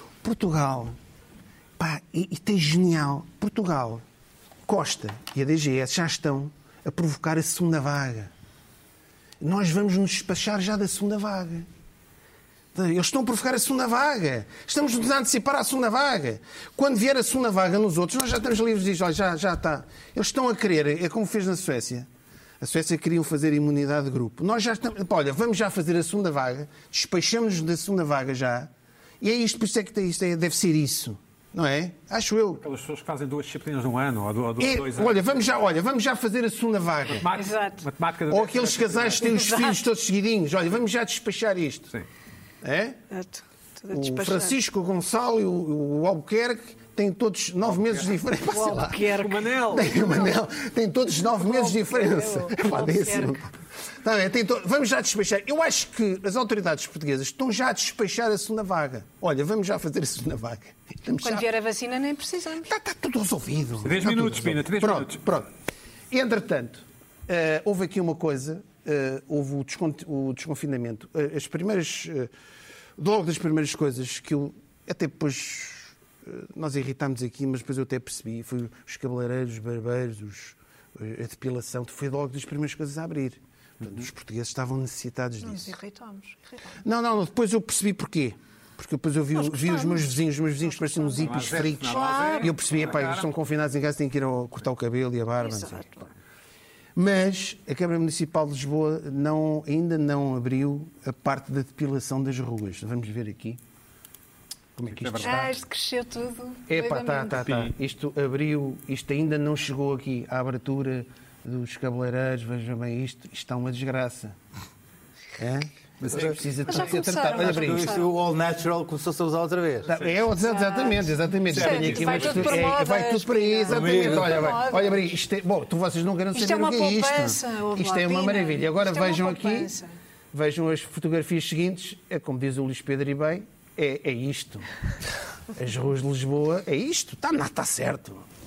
Portugal, pá, e, e tem genial. Portugal, Costa e a DGS já estão a provocar a segunda vaga. Nós vamos nos despachar já da segunda vaga. Eles estão a provocar a segunda vaga. Estamos nos a antecipar à segunda vaga. Quando vier a segunda vaga nos outros, nós já estamos livres disso. Olha, já, já está. Eles estão a querer, é como fez na Suécia. A Suécia queriam fazer imunidade de grupo. Nós já estamos. pá, Olha, vamos já fazer a segunda vaga, despachamos-nos da segunda vaga já. E é isto, por isso é que tem isto, é- deve ser isso. Não é? Acho eu. Aquelas pessoas que fazem duas disciplinas num ano, ou do- ou do- É, dois anos. olha, vamos já, olha, vamos já fazer a segunda vaga. Matemática, Exato. matemática da- Ou aqueles casais que têm os filhos todos seguidinhos. Olha, vamos já despachar isto. Sim. É? Exato. Tudo a O despachar. Francisco, o Gonçalo e o, o Albuquerque têm todos nove meses de diferença. Pá, sei lá. Albuquerque. O Manel. Tem, o Manel, tem todos nove meses de diferença. Albuquerque. Pá, nem assim. Albuquerque. Tá bem, tem to- Vamos já despachar. Eu acho que as autoridades portuguesas estão já a despachar a segunda vaga. Olha, vamos já fazer a segunda vaga. Estamos Quando já- vier a vacina nem precisamos. Está, está Tá, tudo resolvido. Três Está tudo minutos, Pina, resolvido. três pronto, minutos. Pronto. Entretanto, eh, houve aqui uma coisa, eh, houve o, descon- o desconfinamento. Eh, as primeiras, eh, logo das primeiras coisas que eu até depois eh, nós irritámos aqui, mas depois eu até percebi, foi os cabeleireiros, os barbeiros, os- eh, a depilação, foi logo das primeiras coisas a abrir. Portanto, os portugueses estavam necessitados Nos disso. irritamos. irritamos. Não, não, não, depois eu percebi porquê. Porque depois eu vi, Nós vi os meus gostávamos. vizinhos, os meus vizinhos pareciam uns hippies gostávamos. fritos. Claro. E eu percebi, pá, Cara. eles estão confinados em casa, têm que ir ao- cortar o cabelo e a barba. não sei. Exato. Mas a Câmara Municipal de Lisboa não, ainda não abriu a parte da depilação das ruas. Vamos ver aqui como é que isto está. Ah, isto cresceu tudo. Epá, tá, doidamente. tá, tá. Isto abriu, isto ainda não chegou aqui. A abertura dos cabeleireiros, vejam bem isto, isto está uma desgraça. É? Mas precisa Mas já de ser começaram, tratado. Olha já para isto. Isto, o All Natural começou-se a usar outra vez. Tá, É, exatamente, exatamente. Certo, Tenho aqui Ah. vai uma tudo questão- para é, modas, vai tudo para aí, Pina. exatamente. Amigo. Olha, vai. Para olha, bem, isto é, bom, tu vocês não querem Isto saber é uma o que é isto. poupança, ouve Isto lá, é uma Pina. maravilha. Agora Isto é uma vejam aqui, poupança. vejam as fotografias seguintes, é como diz o Luís Pedro e bem, é, é isto. As ruas de Lisboa, é isto. Está não, está certo.